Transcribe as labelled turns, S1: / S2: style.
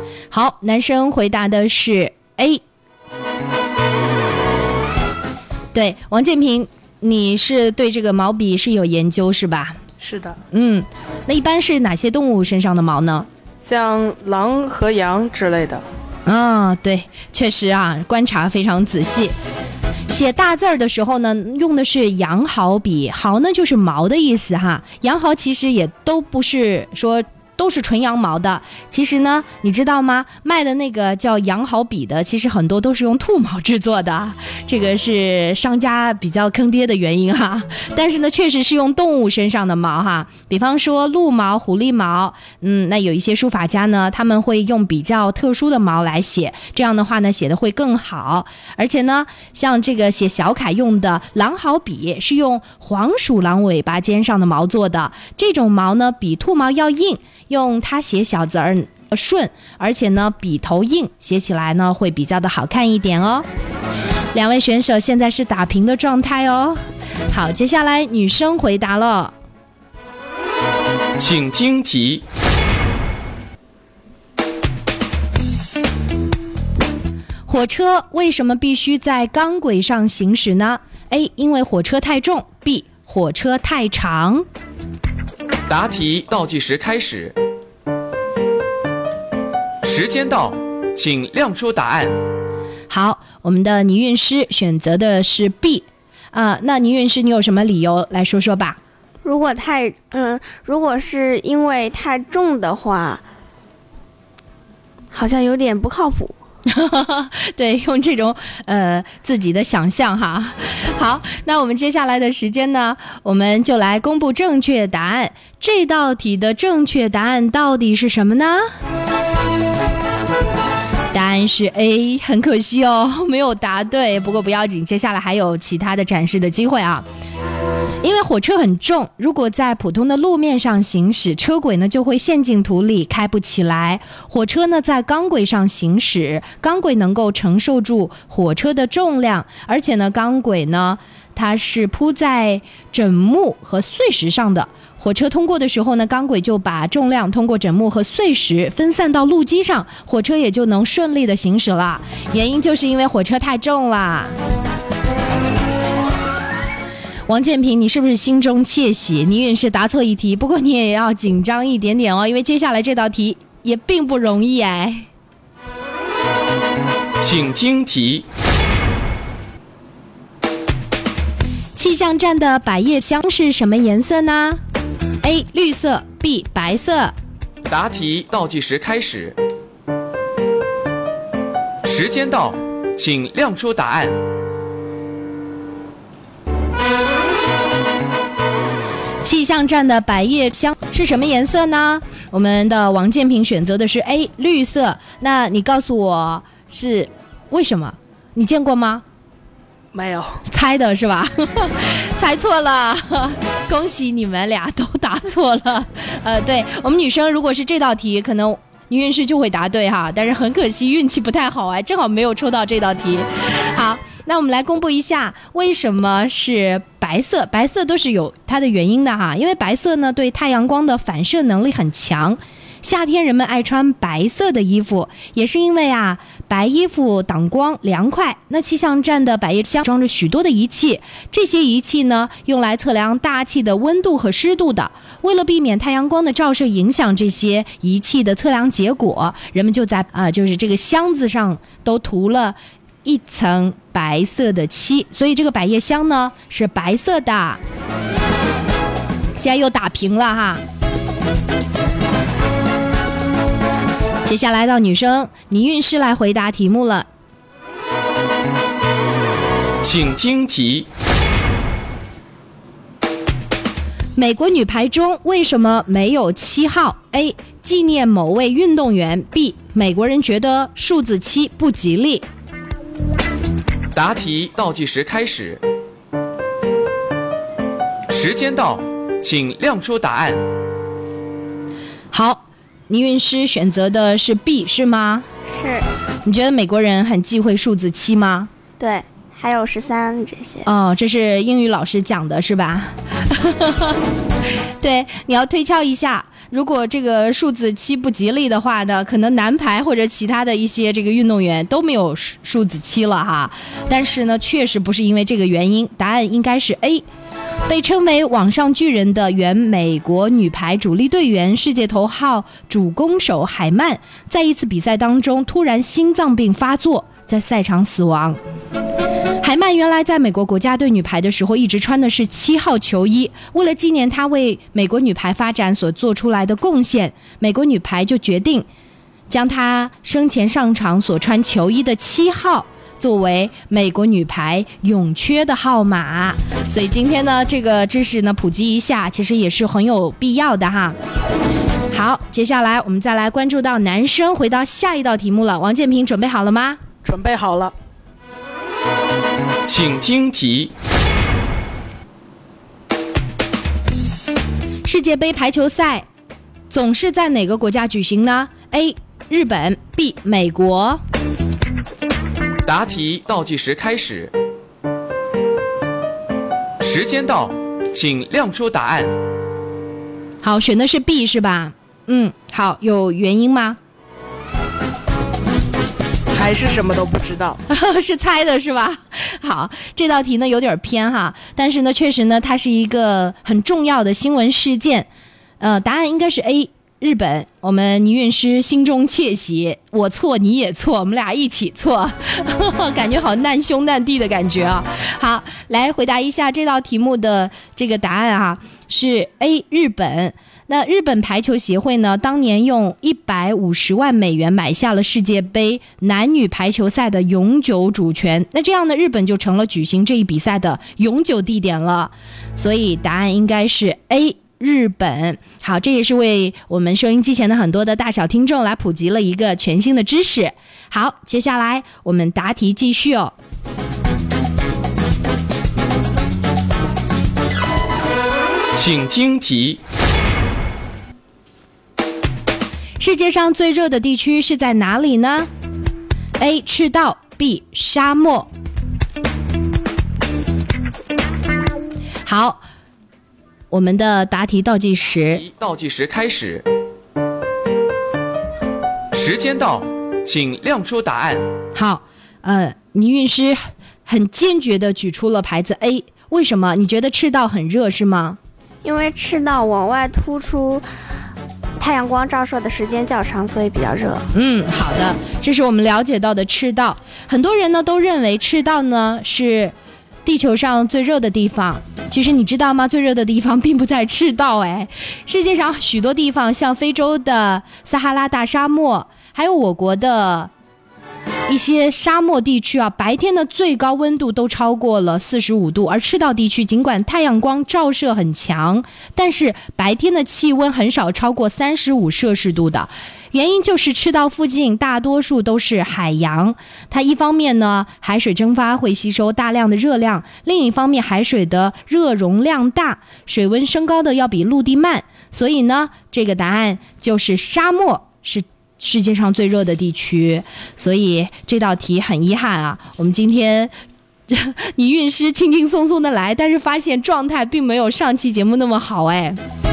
S1: 好，男生回答的是 A。对，王建平，你是对这个毛笔是有研究是吧？
S2: 是的，
S1: 嗯，那一般是哪些动物身上的毛呢？
S2: 像狼和羊之类的。
S1: 啊，对，确实啊，观察非常仔细。写大字儿的时候呢，用的是羊毫笔，毫呢就是毛的意思哈。羊毫其实也都不是说。都是纯羊毛的，其实呢，你知道吗？卖的那个叫羊毫笔的，其实很多都是用兔毛制作的，这个是商家比较坑爹的原因哈。但是呢，确实是用动物身上的毛哈，比方说鹿毛、狐狸毛，嗯，那有一些书法家呢，他们会用比较特殊的毛来写，这样的话呢，写的会更好。而且呢，像这个写小楷用的狼毫笔，是用黄鼠狼尾巴尖上的毛做的，这种毛呢，比兔毛要硬。用它写小字儿顺，而且呢笔头硬，写起来呢会比较的好看一点哦。两位选手现在是打平的状态哦。好，接下来女生回答了，
S3: 请听题：
S1: 火车为什么必须在钢轨上行驶呢？A. 因为火车太重；B. 火车太长。
S3: 答题倒计时开始，时间到，请亮出答案。
S1: 好，我们的倪韵诗选择的是 B，啊，那倪韵诗，你有什么理由来说说吧？
S4: 如果太，嗯，如果是因为太重的话，好像有点不靠谱。
S1: 对，用这种呃自己的想象哈。好，那我们接下来的时间呢，我们就来公布正确答案。这道题的正确答案到底是什么呢？答案是 A，很可惜哦，没有答对。不过不要紧，接下来还有其他的展示的机会啊。因为火车很重，如果在普通的路面上行驶，车轨呢就会陷进土里，开不起来。火车呢在钢轨上行驶，钢轨能够承受住火车的重量，而且呢钢轨呢它是铺在枕木和碎石上的。火车通过的时候呢，钢轨就把重量通过枕木和碎石分散到路基上，火车也就能顺利的行驶了。原因就是因为火车太重了。王建平，你是不是心中窃喜？倪允是答错一题，不过你也要紧张一点点哦，因为接下来这道题也并不容易哎。
S3: 请听题：
S1: 气象站的百叶箱是什么颜色呢？A. 绿色 B. 白色。
S3: 答题倒计时开始，时间到，请亮出答案。
S1: 气象站的百叶箱是什么颜色呢？我们的王建平选择的是 A 绿色。那你告诉我是为什么？你见过吗？
S2: 没有，
S1: 猜的是吧？猜错了，恭喜你们俩都答错了。呃，对我们女生，如果是这道题，可能倪韵诗就会答对哈。但是很可惜，运气不太好哎，正好没有抽到这道题。好。那我们来公布一下，为什么是白色？白色都是有它的原因的哈，因为白色呢对太阳光的反射能力很强，夏天人们爱穿白色的衣服，也是因为啊白衣服挡光凉快。那气象站的百叶箱装着许多的仪器，这些仪器呢用来测量大气的温度和湿度的。为了避免太阳光的照射影响这些仪器的测量结果，人们就在啊就是这个箱子上都涂了。一层白色的漆，所以这个百叶箱呢是白色的。现在又打平了哈。接下来到女生倪韵诗来回答题目了，
S3: 请听题：
S1: 美国女排中为什么没有七号？A. 纪念某位运动员。B. 美国人觉得数字七不吉利。
S3: 答题倒计时开始，时间到，请亮出答案。
S1: 好，倪韵诗选择的是 B 是吗？
S4: 是。
S1: 你觉得美国人很忌讳数字七吗？
S4: 对，还有十三这些。
S1: 哦，这是英语老师讲的是吧？对，你要推敲一下。如果这个数字七不吉利的话呢，可能男排或者其他的一些这个运动员都没有数数字七了哈。但是呢，确实不是因为这个原因，答案应该是 A。被称为“网上巨人”的原美国女排主力队员、世界头号主攻手海曼，在一次比赛当中突然心脏病发作，在赛场死亡。海曼原来在美国国家队女排的时候，一直穿的是七号球衣。为了纪念她为美国女排发展所做出来的贡献，美国女排就决定将她生前上场所穿球衣的七号作为美国女排永缺的号码。所以今天呢，这个知识呢普及一下，其实也是很有必要的哈。好，接下来我们再来关注到男生，回到下一道题目了。王建平准备好了吗？
S2: 准备好了。
S3: 请听题：
S1: 世界杯排球赛总是在哪个国家举行呢？A. 日本 B. 美国。
S3: 答题倒计时开始，时间到，请亮出答案。
S1: 好，选的是 B 是吧？嗯，好，有原因吗？
S2: 还是什么都不知道，
S1: 是猜的是吧？好，这道题呢有点偏哈，但是呢，确实呢，它是一个很重要的新闻事件。呃，答案应该是 A，日本。我们倪韵诗心中窃喜，我错你也错，我们俩一起错，感觉好难兄难弟的感觉啊。好，来回答一下这道题目的这个答案哈，是 A，日本。那日本排球协会呢？当年用一百五十万美元买下了世界杯男女排球赛的永久主权。那这样呢，日本就成了举行这一比赛的永久地点了。所以答案应该是 A，日本。好，这也是为我们收音机前的很多的大小听众来普及了一个全新的知识。好，接下来我们答题继续哦。
S3: 请听题。
S1: 世界上最热的地区是在哪里呢？A. 赤道 B. 沙漠。好，我们的答题倒计时
S3: 倒计时开始，时间到，请亮出答案。
S1: 好，呃，倪韵诗很坚决地举出了牌子 A，为什么？你觉得赤道很热是吗？
S4: 因为赤道往外突出，太阳光照射的时间较长，所以比较热。
S1: 嗯，好的，这是我们了解到的赤道。很多人呢都认为赤道呢是地球上最热的地方。其实你知道吗？最热的地方并不在赤道，哎，世界上许多地方，像非洲的撒哈拉大沙漠，还有我国的。一些沙漠地区啊，白天的最高温度都超过了四十五度，而赤道地区尽管太阳光照射很强，但是白天的气温很少超过三十五摄氏度的。原因就是赤道附近大多数都是海洋，它一方面呢海水蒸发会吸收大量的热量，另一方面海水的热容量大，水温升高的要比陆地慢，所以呢这个答案就是沙漠是。世界上最热的地区，所以这道题很遗憾啊。我们今天你运师轻轻松松的来，但是发现状态并没有上期节目那么好哎。